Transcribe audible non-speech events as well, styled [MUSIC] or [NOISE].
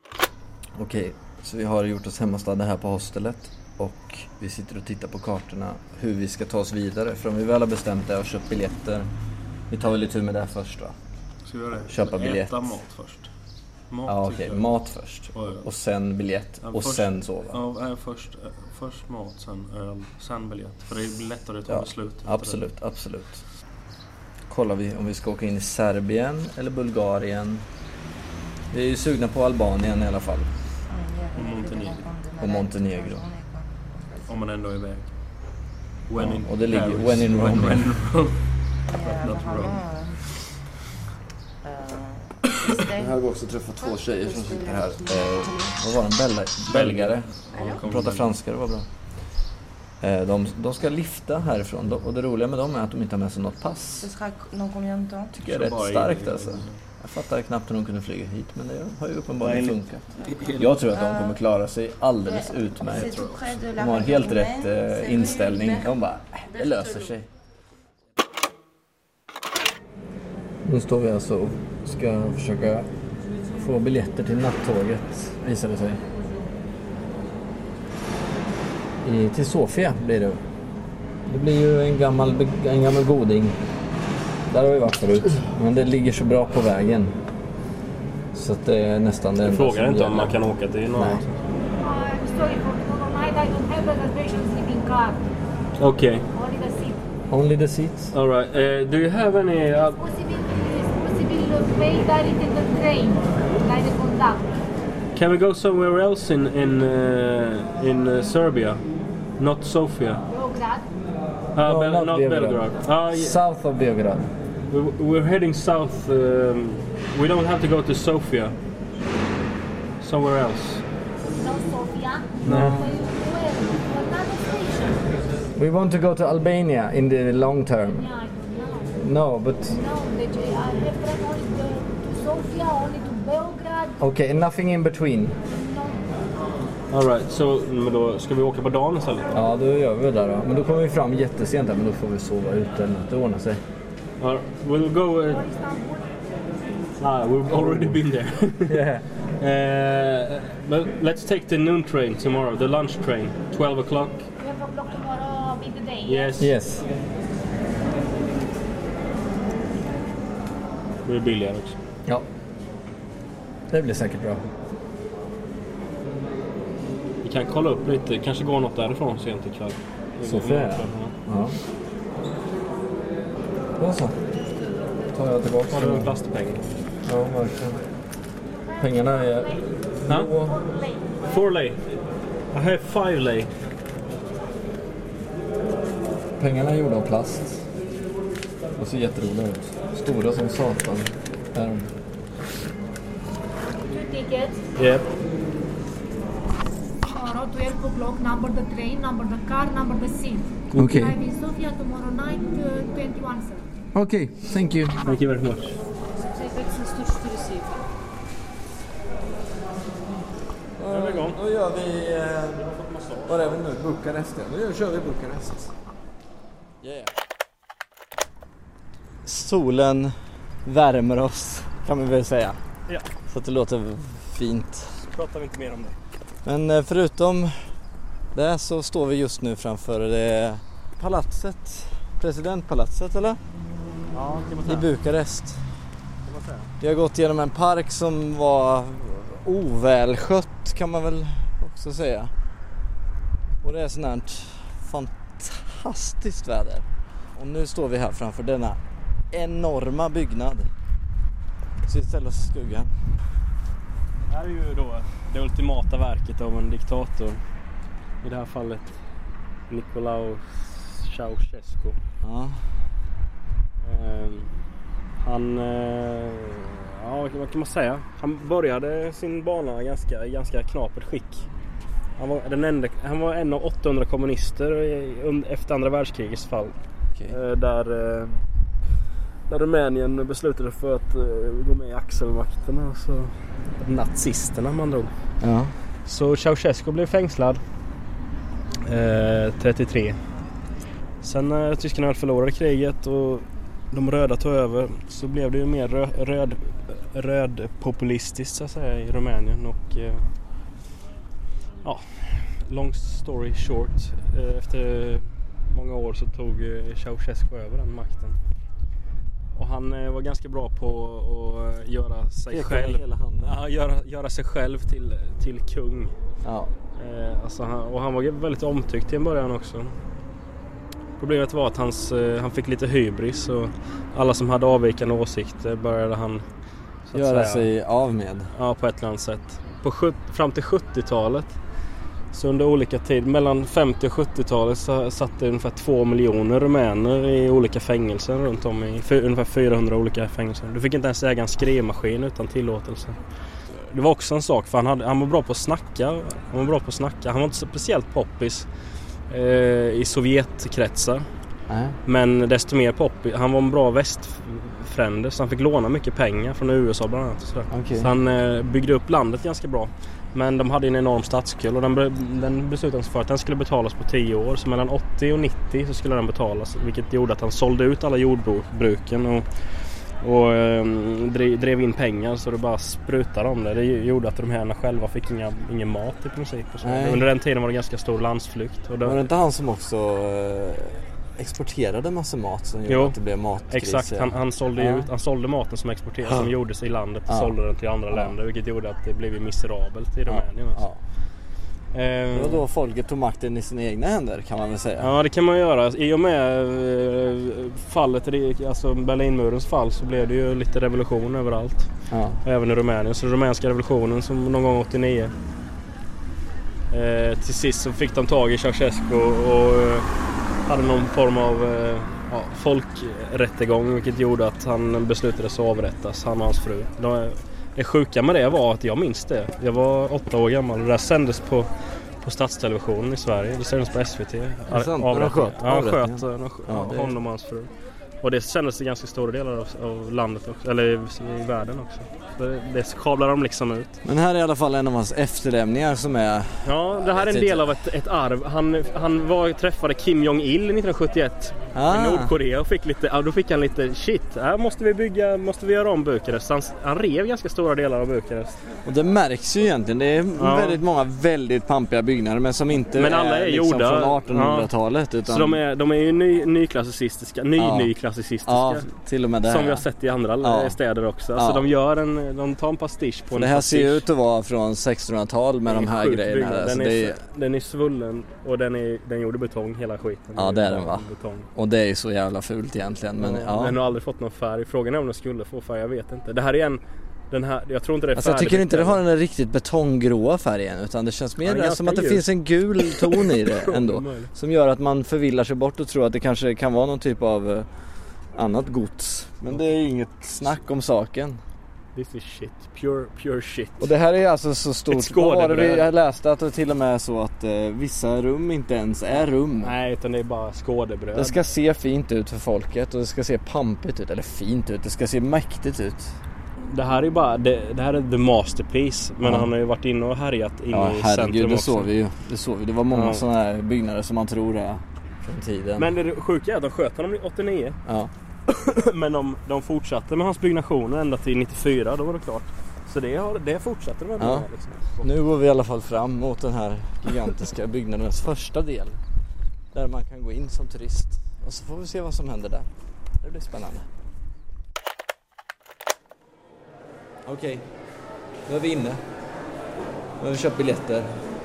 Okej, så vi har gjort oss hemmastadda här på hostelet. Och vi sitter och tittar på kartorna hur vi ska ta oss vidare. För om vi väl har bestämt det och köpt biljetter. Vi tar väl lite tur med det först va? Ska vi göra det? Köpa biljett. Äta mat först. Mat Ja okej, jag. mat först. Ja, ja. Och sen biljett. Ja, Och först- sen sova. Ja, först, först mat, sen öl, sen biljett. För det är lättare att ta Ja, beslut. Absolut, absolut. Kollar vi om vi ska åka in i Serbien eller Bulgarien. Vi är ju sugna på Albanien i alla fall. Och Montenegro. Och Montenegro. Det. Om man ändå är iväg. When Ja, in och det ligger- Paris. when in Rome. When, in Rome. [LAUGHS] Not Rome. Jag har också träffat två tjejer som sitter här. Eh, vad var de? Bel belgare. De pratar franska, det var bra. Eh, de, de ska lifta härifrån och det roliga med dem är att de inte har med sig något pass. Ce sera dans combien de temps tycker jag är rätt starkt alltså. Jag fattar knappt hur de kunde flyga hit men det har ju uppenbarligen funkat. Jag tror att de kommer klara sig alldeles utmärkt. De har helt rätt eh, inställning. De bara, "Äh, det löser sig. Nu står vi alltså och ska försöka få biljetter till nattåget, visar det sig. I, till Sofia blir det. Det blir ju en gammal, en gammal goding. Där har vi varit förut. Men det ligger så bra på vägen. Så att det är nästan det enda frågar som inte om gäller. man kan åka till någon Nej. Okej. Only the seat. Only the seats? Alright. Uh, do you have any... Uh, can we go somewhere else in in uh, in uh, Serbia? Not Sofia. Beograd. Uh, No, Bel- not not Belgrade. Belgrade. Uh, yeah. South of Belgrade. We, we're heading south. Um, we don't have to go to Sofia. Somewhere else. No Sofia. No. Where? Another station. We want to go to Albania in the long term. Yeah, I. No, but No, the, I have train only to, to Sofia, only to Belgrad. okay, nothing in between. Alright, så men då ska vi åka på dagen istället? Ja, då gör vi det där då. Men då kommer vi fram jättesent här, men då får vi sova ute eller något. Det ordnar sig. Alright, we'll go... Uh, ah, we've already been there. [LAUGHS] Yeah. uh, [LAUGHS] but let's take the noon train tomorrow, the lunch train, 12 o'clock. 12 o'clock tomorrow midday. Yes. Yes. Det är billigare också. Ja. Det blir säkert bra. Kan kolla upp lite, kanske gå något därifrån sent ikväll. Sofia, ja. Då så. tar jag tillbaka Har du en dem. plastpeng? Ja, verkligen. Pengarna är Ja. Four lay. I have five lay. Pengarna är gjorda av plast. Och ser jätteroliga ut. Stora som satan. Är de. Two tickets. Yep. Tomorrow, 12 o'clock, number the train, number the car, number the seat. Okej. Arrive in Sofia tomorrow night, uh, 21, sir. Okej, thank you. Thank you very much. Då är vi igång. Då gör vi... Eh, var är vi nu? Bukarest ja. Nu kör vi Bukarest. Yeah. Solen värmer oss kan man väl säga. Ja. Så att det låter fint. Pratar vi inte mer om det. Men eh, förutom det så står vi just nu framför det palatset. Presidentpalatset eller? Ja, kan man I säga. Bukarest. Kan man säga. Vi har gått genom en park som var ovälskött kan man väl också säga. Och det är sånt här fantastiskt väder. Och nu står vi här framför denna enorma byggnad. Så vi ställer oss i skuggan. Det här är ju då det ultimata verket av en diktator. I det här fallet Nicolae Ceausescu. Ja, Ehm, han, eh, ja vad kan man säga? Han började sin bana ganska, i ganska knapert skick. Han var, den enda, han var en av 800 kommunister efter andra världskrigets fall. okej. Eh, där, eh, där Rumänien beslutade för att gå med i axelmakterna. Så, nazisterna man drog. Ja. Så Ceausescu blev fängslad 33. Sen när tyskarna förlorade kriget och de röda tog över så blev det ju mer rö- röd, rödpopulistiskt så att säga i Rumänien och eh, ja, long story short eh, efter många år så tog eh, Ceausescu över den makten. Och han eh, var ganska bra på att göra sig Pekar med själv hela handen. Ja, göra, göra sig själv till, till kung. Ja. Eh, alltså han, och han var väldigt omtyckt i början också. Problemet var att hans, eh, han fick lite hybris och alla som hade avvikande åsikter började han Göra säga, sig av med. Ja, på ett eller annat sätt. På, fram till 70-talet så under olika tid, mellan 50 och 70-talet så satt det ungefär 2 miljoner rumäner i olika fängelser runt om i ungefär 400 olika fängelser. Du fick inte ens äga en skrivmaskin utan tillåtelse. Det var också en sak för han, hade, han var bra på att snacka. Han var bra på att snacka. Han var inte speciellt poppis eh, i Sovjetkretsar. Nej. Men desto mer poppis. Han var en bra västfrände så han fick låna mycket pengar från USA bland annat. Och. Okej. Så han eh, byggde upp landet ganska bra. Men de hade en enorm statsskuld och den, den sig för att den skulle betalas på 10 år. Så mellan 80 och 90 så skulle den betalas. Vilket gjorde att han sålde ut alla jordbruken och, och eh, drev, in pengar så det bara sprutade om det. Det gjorde att de här själva fick inga, ingen mat i princip. Och så. Nej. Under den tiden var det ganska stor landsflykt. Och det, Var det inte han som också eh, exporterade massa mat som gjorde Jo, att det blev matkris? Exakt, han, han, sålde Ja. ut, han sålde maten som exporterades, Ja. som gjordes i landet och Ja. sålde den till andra länder vilket gjorde att det blev miserabelt i Rumänien. Alltså. Ja. Det Eh, var då folket tog makten i sina egna händer kan man väl säga. Ja det kan man göra. I och med eh, fallet, alltså Berlinmurens fall så blev det ju lite revolution överallt. Ja. Även i Rumänien. Så den rumänska revolutionen som någon gång 89. Eh, till sist så fick de tag i Ceausescu och eh, hade någon form av eh, ja, folkrättegång vilket gjorde att han beslutades avrättas, han och hans fru. De, det sjuka med det var att jag minns det. Jag var åtta år gammal och det där sändes på, på statstelevisionen i Sverige. Det sändes på SVT. det sant? När de sköt- Ja, avrättningen? sköt, Ja, honom och hans fru. Och det sändes i ganska stora delar av, av landet också, eller i, i världen också. Det, det kablar de liksom ut. Men här är i alla fall en av hans efterlämningar som är... Ja, det här är en del av ett, ett arv. Han, han var, träffade Kim Jong-Il 1971 Ah. i Nordkorea och fick lite, ja, då fick han lite shit, här måste vi bygga, måste vi göra om Bukarest. Han, han rev ganska stora delar av Bukarest. Och det märks ju egentligen. Det är Ja. väldigt många väldigt pampiga byggnader men som inte Men alla är liksom gjorda- från 1800-talet. Utan... Så de är, de är ju ny, nyklassicistiska, ny, Ja. nyklassicistiska klassicistiska. Ja, till och med det Som vi har sett i andra Ja. städer också. Alltså Ja. de gör en, de tar en pastisch på en Det här pastisch. ser ut att vara från 1600-tal med de här grejerna. Alltså, Den, det är, är, den är svullen och den är, den är gjord i betong hela skiten. Ja, det är den, va? Betong. och det är ju så jävla fult egentligen. Men ja. ja. Den har aldrig fått någon färg. Frågan är om den skulle få färg, jag vet inte. Det här är en, den här, jag tror inte det är Alltså jag tycker inte det har den riktigt betonggråa färgen utan det känns mer Ja, som att det finns en gul ton i det än. [LAUGHS] ändå. Som gör att man förvillar sig bort och tror att det kanske kan vara någon typ av eh, annat gods. Men det är ju inget snack om saken. This is shit. Pure, pure shit. Och det här är alltså så stort. Vad var det vi-. Jag läste att det till och med är så att eh, vissa rum inte ens är rum. Nej, utan det är bara skådebröd. Det ska se fint ut för folket och det ska se pampigt ut. Eller fint ut, det ska se mäktigt ut. Det här är bara, det, det här är the masterpiece. Men Ja. han har ju varit inne och härjat in Ja i herregud, centrum det också. såg vi ju. Det såg vi. Det var många Ja. sådana här byggnader som man tror är från tiden. Men det sjuka är att de sköt honom 89. Ja. Men de, de fortsatte med hans byggnationer ända till 94, då var det klart. Så det, har, det fortsatte de ändå Ja. med. Liksom. Nu går vi i alla fall fram mot den här gigantiska byggnadens första del. Där man kan gå in som turist. Och så får vi se vad som händer där. Det blir spännande. Okej, nu är vi inne. Nu har vi köpt biljetter